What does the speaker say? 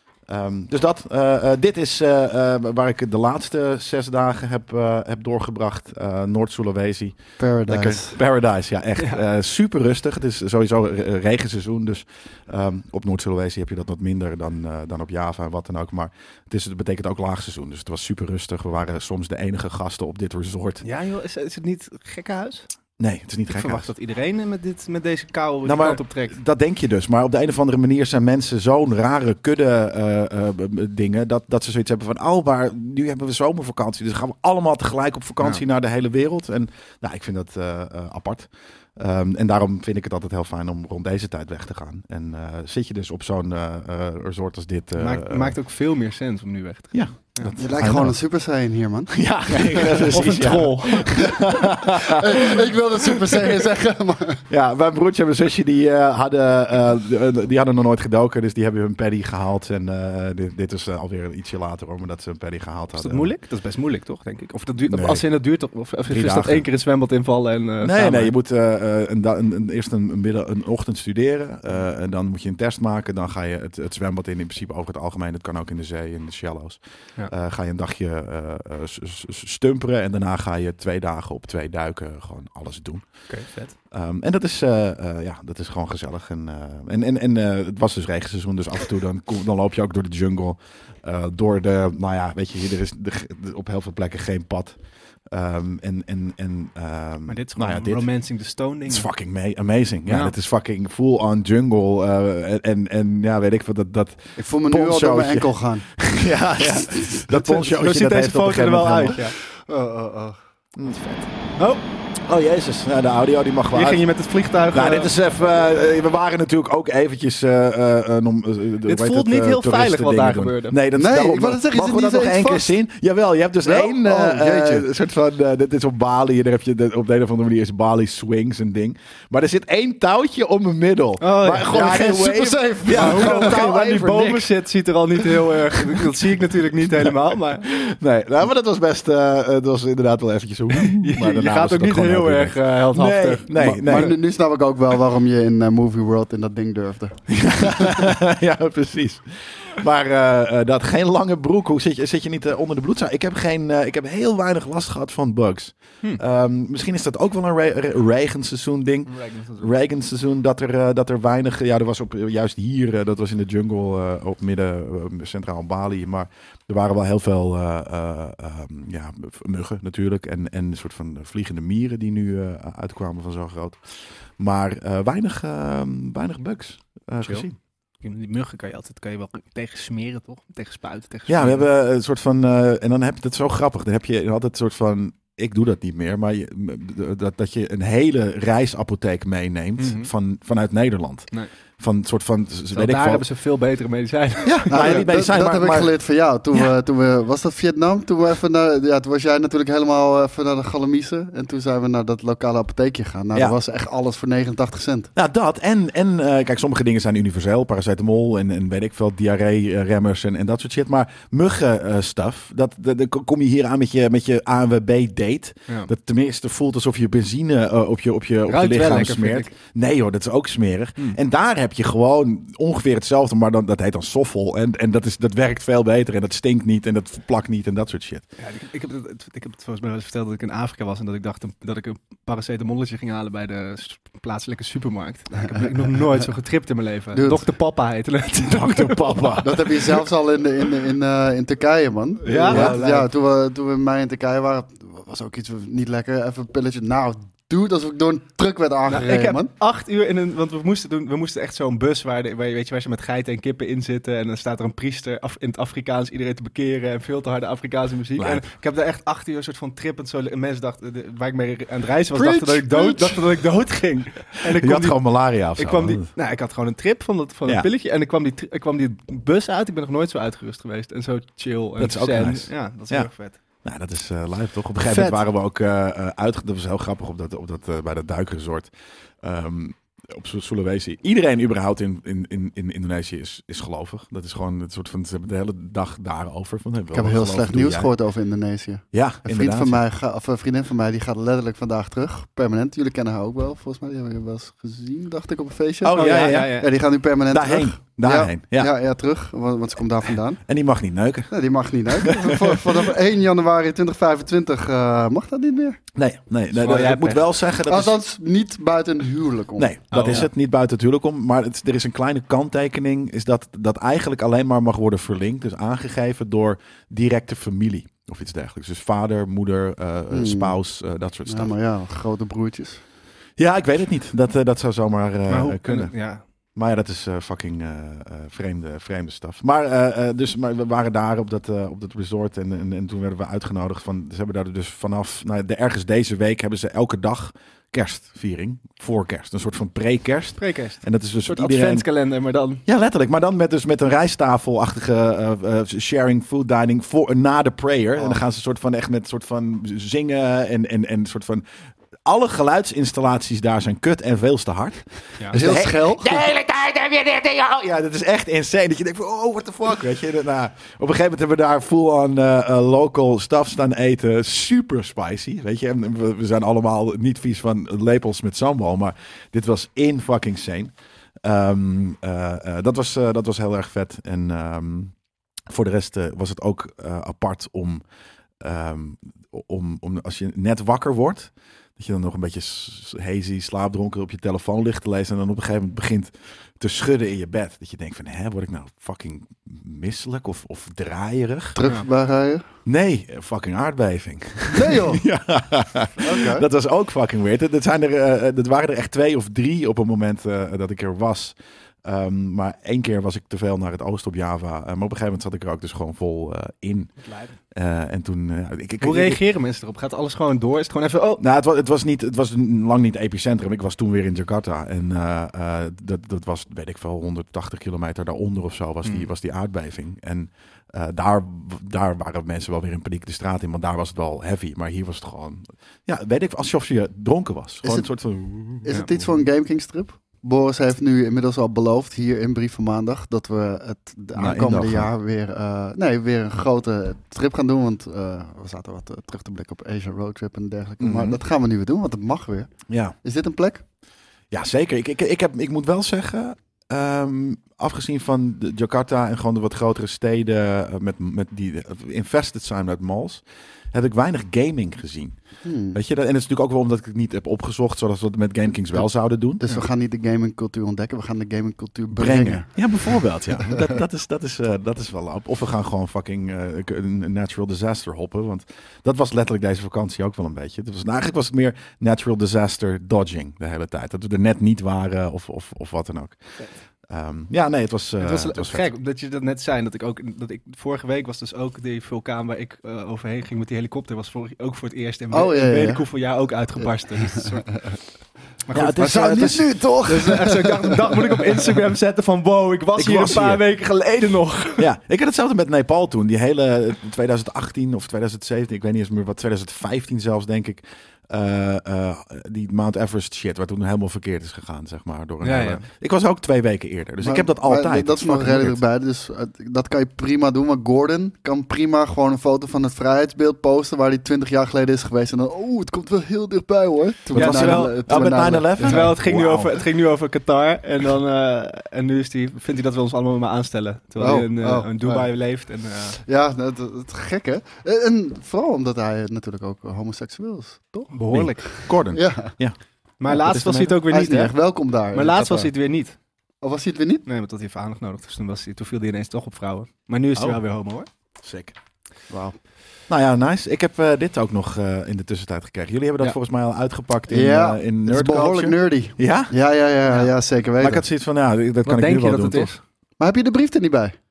Ehm, dus dat, eh, eh, dit is eh, eh, waar ik de laatste zes dagen heb, eh, heb doorgebracht. eh Noord-Sulawesi. Lekker. Paradise, ja, echt. Eh, super rustig. Het is sowieso re- regenseizoen, dus ehm, op Noord-Sulawesi heb je dat wat minder dan, eh, dan op Java en wat dan ook. Maar het, is, het betekent ook laagseizoen, dus het was super rustig. We waren soms de enige gasten op dit resort. Ja joh, is, is het niet gekkenhuis? huis? Nee, het is niet Ik gek. verwacht huis. dat iedereen eh, met, dit, met deze kou de Nou, maar- kant op trekt. Dat denk je dus, maar op de een of andere manier zijn mensen zo'n rare kudde eh, eh, b- b- dingen dat, dat ze zoiets hebben van, oh, maar nu hebben we zomervakantie, dus gaan we allemaal tegelijk op vakantie naar de hele wereld. En nou, ik vind dat eh, eh, apart. Ehm, en daarom vind ik het altijd heel fijn om rond deze tijd weg te gaan. En eh, zit je dus op zo'n eh, eh, resort als dit. eh, maakt, eh, maakt ook veel meer sens om nu weg te ja, Ja. dat- Je lijkt gewoon een Super Saiyan hier, man. Ja, precies, Of een ja. troll. ik wilde Super Saiyan zeggen, maar... Ja, mijn broertje en mijn zusje die, eh, hadden, eh, d- die hadden nog nooit gedoken. Dus die hebben hun paddy gehaald. En eh, dit, dit is eh, alweer ietsje later hoor, maar dat ze hun paddy gehaald Is hadden. dat moeilijk? Dat is best moeilijk toch, denk ik? Of dat duurt, Nee. als je dat duurt, toch- of, of is dat dagen. één keer een zwembad invallen en... eh, Nee, gaan nee, we? je moet eh, eh, een da- een- een- eerst een, een, middag, een ochtend studeren. eh, en dan moet je een test maken. Dan ga je het, het zwembad in, in principe over het algemeen. Dat kan ook in de zee, in de shallows. Ja. Eh, ga je een dagje eh, eh, s- s- s- stumperen. En daarna ga je twee dagen op twee duiken gewoon alles doen. Oké, vet. Ehm, en dat is, eh, eh, ja, dat is gewoon gezellig. En, eh, en, en, en eh, het was dus regenseizoen, dus af en toe dan, kom- dan loop je ook door de jungle. eh, door de, nou ja, weet je, er is de- de- op heel veel plekken geen pad. Ehm, en, en, en, ehm, Maar dit is nou gewoon ja, dit- Romancing the Stone ding. het is fucking ma- amazing. Ja, Ja. dit is fucking full on jungle. eh, en, en, en ja, weet ik wat dat. dat Ik voel me nu al door mijn Ponchootje. enkel gaan. ja, ja, dat ponchootje. Zo ziet dat deze heeft op een foto er gegeven wel moment uit. Ja. Oh, oh, oh. helemaal- Oh, oh jezus. Nou, de audio die mag wel uit. Hier ging je met het vliegtuig. Nou, eh, dit is even. eh, we waren natuurlijk ook eventjes. eh, eh, eh, om, eh, de- hoe heet voelt het, niet eh, heel toeristen veilig wat dingen daar doen. gebeurde. Nee, dat is Nee, daarom- ik wou net zeggen, is Mogen we het dat niet nog eens één keer vast? zien? Jawel, je hebt dus Wel? één. eh, Oh, jeetje. eh, een soort van. eh, dit is op Bali. Hier heb je de- op de een of andere manier is Bali swings een ding. Maar er zit één touwtje om mijn middel. Oh, ja. Maar gewoon Ja, geen geen wave. super safe. Ja, Maar hoe gewoon dat touw aan touw die over bomen niks. zit, ziet er al niet heel erg. Dat zie ik natuurlijk niet helemaal, maar Nee, nou, maar dat was best. eh, eh, dat was inderdaad wel eventjes. hoe- je, Maar je daarna was gaat ook het niet gewoon heel erg relaxed. eh heldhaftig. Nee, nee, maar nee. maar nu, nu snap ik ook wel waarom je in eh, Movie World in dat ding durfde. ja, precies. Maar eh, eh, dat geen lange broek. Hoe zit je, zit je niet eh, onder de bloedzaal? Ik heb, geen, eh, ik heb heel weinig last gehad van bugs. Hm. Ehm, misschien is dat ook wel een re- re- regenseizoen ding. Regenseizoen dat er, eh, dat er weinig. Ja, er was op, juist hier, eh, dat was in de jungle eh, op midden eh, centraal Bali. Maar er waren wel heel veel eh, eh, ehm, ja, muggen natuurlijk. En, en een soort van vliegende mieren die nu eh, uitkwamen van zo groot. Maar eh, weinig, ehm, weinig bugs eh, Chill. gezien. Die muggen kan je altijd kan je wel tegen smeren, toch? Tegen spuiten, tegen Ja, we hebben een soort van. eh, en dan heb je dat is zo grappig. Dan heb je altijd een soort van. Ik doe dat niet meer, maar je, m- dat, dat je een hele reisapotheek meeneemt Mhm. van, vanuit Nederland. Nee. Van een soort van. z- Weet ik daar veel. hebben ze veel betere medicijnen. Ja, nou, ja, niet bij dat, zijn, dat maar, heb maar- ik geleerd van jou. Toen we, toen we, was dat Vietnam? Toen, we even naar, ja, toen was jij natuurlijk helemaal even naar de Galamiezen. En toen zijn we naar dat lokale apotheekje gegaan. Nou, Ja. dat was echt alles voor 89 cent. Nou, dat. En, en eh, kijk, sommige dingen zijn universeel. Paracetamol en, en weet ik veel, diarree-remmers en, en dat soort shit. Maar muggen-stuff, dat, dat, dat kom je hier aan met je, met je ANWB-date. Ja. Dat tenminste voelt alsof je benzine eh, op je, op je, op je Ruikt wel lichaam lekker, vind smeert. Hmm. Nee hoor, dat is ook smerig. En daar heb je gewoon ongeveer hetzelfde, maar dan, dat heet dan soffel. En, en dat, is, dat werkt veel beter en dat stinkt niet en dat plakt niet en dat soort shit. Ja, ik, ik heb het, ik heb het volgens mij wel eens verteld dat ik in Afrika was en dat ik dacht een- dat ik een paracetamolletje ging halen bij de s- plaatselijke supermarkt. Nou, ik heb ik nog nooit zo getript in mijn leven. Dude. Dokter Papa heette het. Dokter papa. Dat heb je zelfs al in, de- in, de- in, eh, in Turkije, man. Ja? ja, Ja, ja, toen, we, toen we in mei in Turkije waren, was ook iets niet lekker. Even een pilletje. Nou, dude, alsof ik door een truck werd Nou, aangereden, ik heb man. acht uur in een. Want we moesten, doen, we moesten echt zo'n bus waar, de, waar, je- weet je, waar ze met geiten en kippen in zitten. En dan staat er een priester af, in het Afrikaans iedereen te bekeren. En veel te harde Afrikaanse muziek. Lijp. En ik heb daar echt acht uur een soort van trippend. Zo, en mensen dachten, de- waar ik mee aan het reizen was, Preach, dachten dat ik dood, preach. dachten dat ik dood ging. En ik Je kwam had die, gewoon malaria of zo. ik, kwam die, nou, ik had gewoon een trip van dat van Ja. het pilletje. En ik kwam, die, tri- ik kwam die bus uit. Ik ben nog nooit zo uitgerust geweest. En zo chill. En Dat is ook zen. nice. Ja, dat is Ja. heel erg vet. Nou, dat is eh live toch? Op een gegeven moment waren Vet. we ook eh eh, uit. Dat was heel grappig op dat, op dat, eh, bij dat duikresort. Ehm, op Su- Sulawesi. Iedereen überhaupt in, in, in, in Indonesië is, is gelovig. Dat is gewoon het soort van. Ze hebben de hele dag daarover. Van, Ik heb heel slecht nieuws gehoord. gehoord over Indonesië. Ja, Een, vriend inderdaad. van mij, ga- of een vriendin van mij die gaat letterlijk vandaag terug. Permanent. Jullie kennen haar ook wel, volgens mij. Die hebben we wel eens gezien, dacht ik, op een feestje. Oh, ja, ja, ja. Ja, die gaan nu permanent Daarheen. terug. Daarheen. Ja. Ja. Ja, terug, want, want ze komt daar vandaan. En die mag niet neuken. Nee, die mag niet uit. V- Vanaf 1 januari 2025 eh, mag dat niet meer. Nee, nee. nee wel dat, Oh, jij ik moet pech. wel zeggen. Dat is, Althans, niet buiten een huwelijk om. Nee, dat Oh, is ja. het. Niet buiten het huwelijk om. Maar het, er is een kleine kanttekening. Is dat dat eigenlijk alleen maar mag worden verlinkt. Dus aangegeven door directe familie. Of iets dergelijks. Dus vader, moeder, eh, eh, Hmm. spouse, eh, dat soort Ja, stuff. maar ja, grote broertjes. Ja, ik weet het niet. Dat, eh, dat zou zomaar eh, maar eh, hoe kunnen. kunnen. Ja. Maar ja, dat is eh, fucking eh, eh, vreemde, vreemde staf. Maar, eh, eh, dus, maar we waren daar op dat, eh, op dat resort en, en, en toen werden we uitgenodigd. Van, ze hebben daar dus vanaf, nou, ja, de, ergens deze week hebben ze elke dag kerstviering. Voor kerst, een soort van pre-kerst. Spreekers. En dat is dus Een soort iedereen... adventskalender, maar dan. Ja, letterlijk. Maar dan met, dus met een rijsttafelachtige eh, eh, sharing, food dining voor, na de prayer. Oh. En dan gaan ze soort van echt met soort van zingen en, en, en soort van... Alle geluidsinstallaties daar zijn kut en veel te hard. Ja. Dus Heel de he- schel. de hele tijd heb je dit ding. al. Ja, dat is echt insane. Dat je denkt van, oh, what the fuck. Weet je, dat- nou, op een gegeven moment hebben we daar full on eh, eh, local stuff staan eten. Super spicy, weet je. En we, we zijn allemaal niet vies van lepels met sambal. Maar dit was in fucking sane. Ehm, eh, eh, dat, was, eh, dat was heel erg vet. En ehm, voor de rest eh, was het ook eh, apart om, ehm, om, om, als je net wakker wordt... Dat je dan nog een beetje s- s- hazy, slaapdronken op je telefoon ligt te lezen. En dan op een gegeven moment begint te schudden in je bed. Dat je denkt van, hè, word ik nou fucking misselijk of, of draaierig? Terug Ja. waar rijden? Nee, eh, fucking aardbeving. Nee joh! ja. Oké. Dat was ook fucking weird. Dat- Dat, zijn er, eh, eh, dat waren er echt twee of drie op het moment eh, dat ik er was. Ehm, maar één keer was ik te veel naar het oosten op Java. Eh, maar op een gegeven moment zat ik er ook dus gewoon vol eh, in. Eh, en toen... eh, ik, ik, Hoe ik- reageren mensen erop? Gaat alles gewoon door? Is het gewoon even, oh, Nou, het was, het was, niet, het was n- lang niet epicentrum. Ik was toen weer in Jakarta. En eh, eh, dat, dat was, weet ik veel, 180 kilometer daaronder of zo was die, Mm. was die aardbeving. En eh, daar, daar waren mensen wel weer in paniek de straat in. Want daar was het wel heavy. Maar hier was het gewoon... Ja, weet ik, alsof je dronken was. Gewoon het- een soort van... Is Ja. het iets voor een Game King strip? Boris heeft nu inmiddels al beloofd hier in Brief van Maandag dat we het de Nou, aankomende indag, ja. jaar weer, eh, nee, weer een grote trip gaan doen. Want eh, we zaten wat eh, terug te blikken op Asia Road Trip en dergelijke. Maar Mhm. dat gaan we nu weer doen, want het mag weer. Ja. Is dit een plek? Ja, zeker. Ik, ik, ik, heb, ik moet wel zeggen, ehm, afgezien van de Jakarta en gewoon de wat grotere steden eh, met, met die eh, invested zijn met malls, heb ik weinig gaming gezien. Hmm. Weet je, dat- en dat is natuurlijk ook wel omdat ik het niet heb opgezocht, zoals we het met GameKings wel zouden doen. Dus we gaan niet de gamingcultuur ontdekken, we gaan de gamingcultuur brengen. Brengen. Ja, bijvoorbeeld. Ja. dat, dat, is, dat, is, eh, dat is wel op. Of we gaan gewoon fucking eh, een natural disaster hoppen. Want dat was letterlijk deze vakantie ook wel een beetje. Het was, nou, eigenlijk was het meer natural disaster dodging de hele tijd. Dat we er net niet waren of, of, of wat dan ook. Vet. Ehm, ja, nee, het was, eh, het was, vet. gek omdat je dat net zei. Dat ik ook, dat ik, vorige week was dus ook die vulkaan waar ik eh, overheen ging met die helikopter. Was vorig, ook voor het eerst. En Oh, ja, ja, ja. weet ik hoeveel jaar ook uitgebarsten. Dus het is een soort- Maar Ja, goed, het is Maar zo- niet het is- nu toch? dus echt zo, ik dacht, een dag moet ik op Instagram zetten van wow, ik was Ik hier was een paar hier. weken geleden nog. Ja, ik had hetzelfde met Nepal toen. Die hele 2018 of 2017, ik weet niet eens meer wat, 2015 zelfs denk ik. eh, eh, die Mount Everest shit, waar toen helemaal verkeerd is gegaan, zeg maar. Door een Ja, hele- ja. Ik was ook twee weken eerder, dus Maar- ik heb dat maar altijd. Dat is nog fucking redelijk weird. bij. Dus eh, dat kan je prima doen. Maar Gordon kan prima gewoon een foto van het vrijheidsbeeld posten. waar hij 20 jaar geleden is geweest. En dan, oeh, het komt wel heel dichtbij hoor. Toen Wat we was er 9-11 wel? toen Oh, we met 9-11. 9-11? Terwijl Dus het ging, nu Wauw. over, het ging nu over Qatar. En, dan, eh, en nu is die, vindt hij dat we ons allemaal maar aanstellen. Terwijl Oh, hij in, eh, oh, in Dubai leeft. En, eh, Ja, dat, dat, dat gek hè. En, en vooral omdat hij natuurlijk ook homoseksueel is, toch? behoorlijk. Gordon. Ja, Maar Ja, dat laatst is was hij het ook weer hij is niet. niet hè? echt welkom daar. Maar laatst was hij het weer niet. Of was hij het weer niet? Nee, want dat heeft aandacht nodig. Dus toen, was hij, toen viel hij ineens toch op vrouwen. Maar nu is hij Oh. wel weer homo hoor. Sick. Wauw. Nou ja, nice. Ik heb eh, dit ook nog eh, in de tussentijd gekregen. Jullie hebben dat Ja. volgens mij al uitgepakt in, Ja, eh, in Het is Nerd behoorlijk Culture. nerdy. Ja? Ja, ja, ja, ja, Ja. ja, zeker Maar weten. ik had zoiets van, ja, dat kan Wat ik nu denk je wel dat doen, het toch? is? Maar heb je de brief er niet bij?